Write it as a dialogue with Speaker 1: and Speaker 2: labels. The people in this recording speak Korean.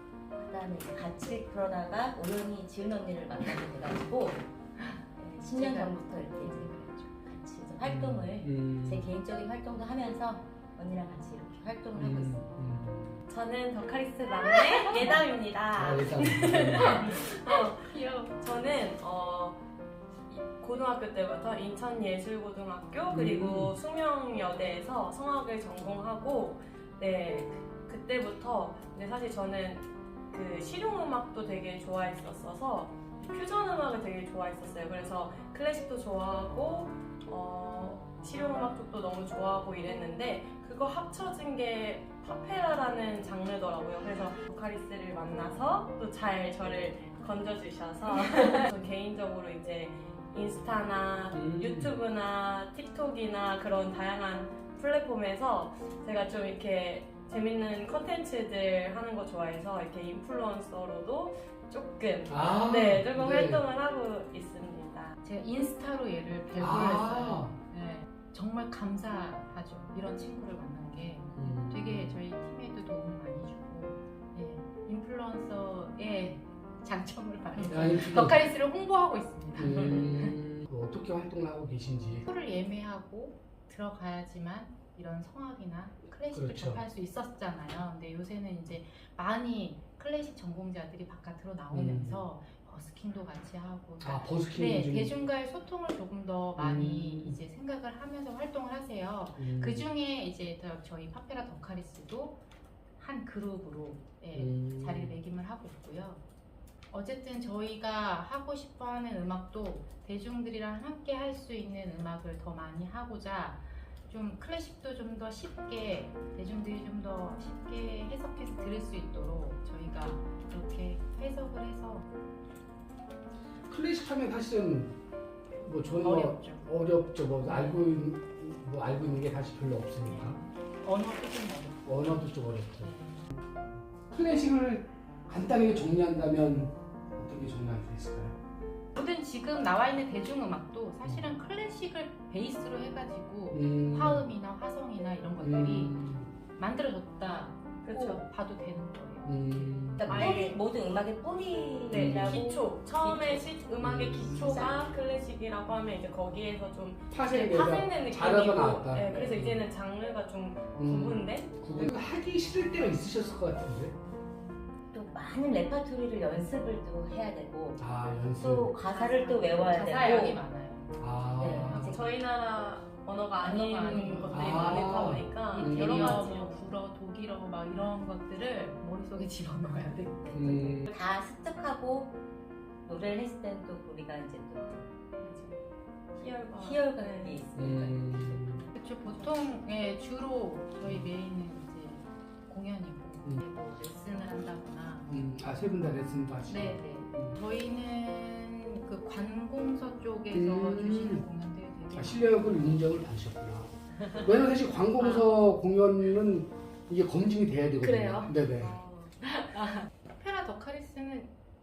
Speaker 1: 그다음에 이제 같이 그러다가 우연히 지은 언니를 만나게 돼가지고 네, 10년
Speaker 2: 제가-
Speaker 1: 전부터 이렇게 같이 이제 활동을
Speaker 3: 음.
Speaker 1: 제 개인적인 활동도 하면서 언니랑 같이 이렇게 활동을 하고 있습니다.
Speaker 3: 음.
Speaker 4: 저는 더 카리스 막내 예담입니다.
Speaker 3: 아, 일단.
Speaker 4: 어,
Speaker 2: 귀여워
Speaker 4: 저는 어, 이- 고등학교 때부터 인천예술고등학교 그리고 숙명여대에서 성악을 전공하고 네 그- 그때부터 근데 사실 저는 그 실용음악도 되게 좋아했었어서 퓨전 음악을 되게 좋아했었어요. 그래서 클래식도 좋아하고 어, 실용음악 쪽도 너무 좋아하고 이랬는데 그거 합쳐진 게 파페라라는 장르더라고요. 그래서 보카리스를 만나서 또 잘 저를 건져주셔서 저 개인적으로 이제 인스타나
Speaker 3: 음.
Speaker 4: 유튜브나 틱톡이나 그런 다양한 플랫폼에서 제가 좀 이렇게 재밌는 컨텐츠들 하는 거 좋아해서 이렇게 인플루언서로도 조금
Speaker 3: 아,
Speaker 4: 네 조금
Speaker 3: 네.
Speaker 4: 활동을 하고 있습니다.
Speaker 2: 제가 인스타로 얘를 발굴했어요
Speaker 3: 아.
Speaker 2: 네, 정말 감사하죠 이런 친구를 만난 게
Speaker 3: 음.
Speaker 2: 되게 저희 팀에도 도움을 많이 주고 예, 인플루언서의 장점을 발휘해서
Speaker 3: 아,
Speaker 2: 더카리스를 홍보하고 있습니다.
Speaker 3: 음. 그 어떻게 활동을 하고 계신지.
Speaker 2: 표를 예매하고 들어가야지만 이런 성악이나 클래식을
Speaker 3: 그렇죠.
Speaker 2: 접할 수 있었잖아요. 근데 요새는 이제 많이 클래식 전공자들이 바깥으로 나오면서 버스킹도 같이 하고
Speaker 3: 아 버스킹
Speaker 2: 네,
Speaker 3: 좀
Speaker 2: 대중과의 소통을 조금 더 많이
Speaker 3: 음.
Speaker 2: 이제 생각을 하면서 활동을 하세요.
Speaker 3: 음.
Speaker 2: 그 중에 이제 더 저희 파페라 더카리스도 한 그룹으로 예,
Speaker 3: 음.
Speaker 2: 자리를 매김을 하고 있고요. 어쨌든 저희가 하고 싶어 하는 음악도 대중들이랑 함께 할 수 있는 음악을 더 많이 하고자 좀 클래식도 좀 더 쉽게 대중들이 좀 더 쉽게 해석해서 들을 수 있도록 저희가 이렇게 해석을 해서
Speaker 3: 클래식 하면 사실은 뭐뭐
Speaker 2: 어렵죠.
Speaker 3: 어렵죠. 뭐 알고 있는, 뭐 알고 있는 게 사실 별로 없으니까
Speaker 2: 언어도 좀 어렵고.
Speaker 3: 언어도 좀 어렵죠.
Speaker 2: 네.
Speaker 3: 클래식을 간단하게 정리한다면 어떻게 정리할 수 있을까요?
Speaker 2: 모든 지금 나와 있는 대중음악도 사실은 클래식을 베이스로 해가지고
Speaker 3: 음.
Speaker 2: 화음이나 화성이나 이런 것들이
Speaker 3: 음.
Speaker 2: 만들어졌다.
Speaker 4: 그렇죠.
Speaker 2: 봐도 되는 거예요.
Speaker 3: 음.
Speaker 1: 그러니까
Speaker 4: 아예.
Speaker 1: 뿌리, 모든 음악의 뿌리라고
Speaker 4: 네, 기초. 처음에 시, 음악의
Speaker 3: 음.
Speaker 4: 기초가 클래식이라고 하면 이제 거기에서 좀
Speaker 3: 파생이
Speaker 4: 네, 파생된 느낌이고,
Speaker 3: 나왔다.
Speaker 4: 네, 그래서 이제는 장르가 좀
Speaker 3: 음.
Speaker 4: 구분된.
Speaker 3: 구분 하기 싫을 때가 있으셨을 것 같은데.
Speaker 1: 또 많은 레파토리를 연습을 또 해야 되고
Speaker 3: 아 연습.
Speaker 1: 또 가사를 또 외워야
Speaker 2: 가사량이
Speaker 1: 되고
Speaker 2: 많아요.
Speaker 3: 아.
Speaker 1: 네.
Speaker 4: 저희 나라 언어가 아닌
Speaker 2: 언어가 아닌
Speaker 4: 것들이
Speaker 3: 아.
Speaker 4: 많다 보니까
Speaker 3: 음.
Speaker 4: 여러 가지
Speaker 2: 뭐 불어, 독일어 막 이런 것들을 머릿속에 집어넣어야 돼.
Speaker 3: 음.
Speaker 1: 다 습득하고 노래를 했을 때는 또 우리가 이제 또
Speaker 4: 희열과 네.
Speaker 1: 그게 있으니까
Speaker 3: 음.
Speaker 2: 그렇죠. 보통 예, 주로 저희 메인은 이제 공연이고
Speaker 3: 음.
Speaker 2: 뭐 레슨을 한다거나.
Speaker 3: 음. 아세 분 다 레슨도 하시고.
Speaker 2: 네, 네.
Speaker 3: 음.
Speaker 2: 저희는 그 관공서 쪽에서
Speaker 3: 음.
Speaker 2: 주시는 공연들이 되게
Speaker 3: 아, 실력을 인정을 받으셨구나. 왜냐면 사실 관공서 공연은 이게 검증이 돼야 되거든요.
Speaker 4: 그래요?
Speaker 3: 네네.
Speaker 4: 어,
Speaker 2: 오페라 더 카리스는